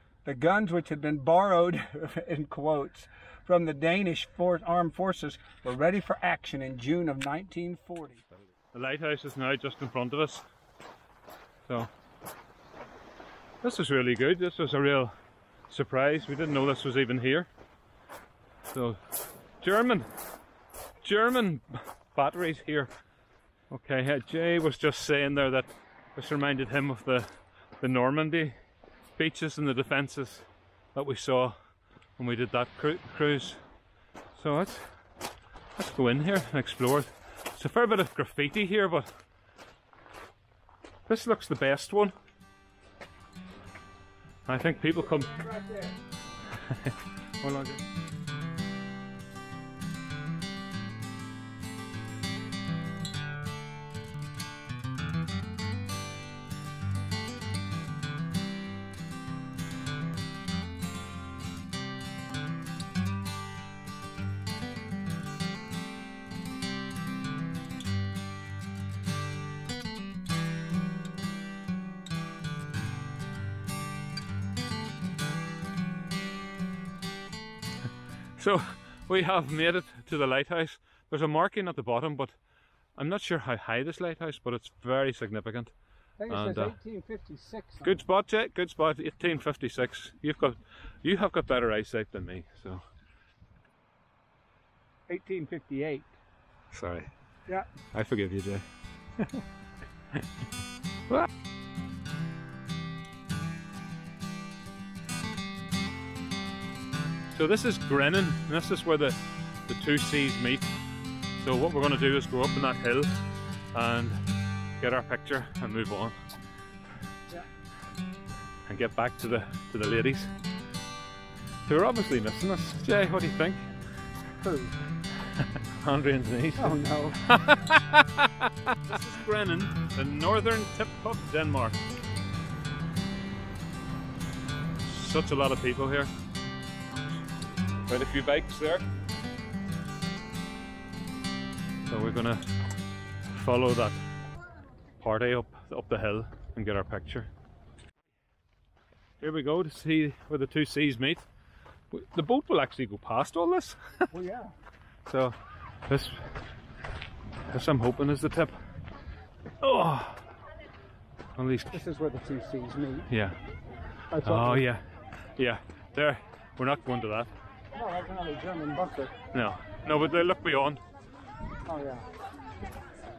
The guns, which had been borrowed, in quotes, from the Danish armed forces, were ready for action in June of 1940. The lighthouse is now just in front of us. So this is really good. This was a real surprise. We didn't know this was even here. So German German batteries here. Okay, uh, Jay was just saying there that this reminded him of the the Normandy beaches and the defences that we saw when we did that cru- cruise. So let's let's go in here and explore. It's a fair bit of graffiti here, but this looks the best one. I think people come. Right we have made it to the lighthouse. There's a marking at the bottom, but I'm not sure how high this lighthouse, but it's very significant. I think it And, says uh, 1856. on Good spot, Jake. Good spot. 1856. You've got, you have got better eyesight than me. So 1858. sorry. Yeah. I forgive you, Jay. so this is Grenen, and this is where the, the two seas meet. So what we're going to do is go up on that hill and get our picture and move on. Yeah. And get back to the to the ladies. Who are obviously missing us. Jay, what do you think? Who? Andre and Denise. Oh no. This is Grenen, the northern tip of Denmark. Such a lot of people here. Quite a few bikes there. So we're gonna follow that party up up the hill and get our picture. Here we go to see where the two seas meet. The boat will actually go past all this. Well, yeah. So this this I'm hoping is the tip. Oh at least This is where the two seas meet. yeah. Oh yeah. Yeah. There. We're not going to that. No, that's another German. No. No, but they look beyond. Oh yeah.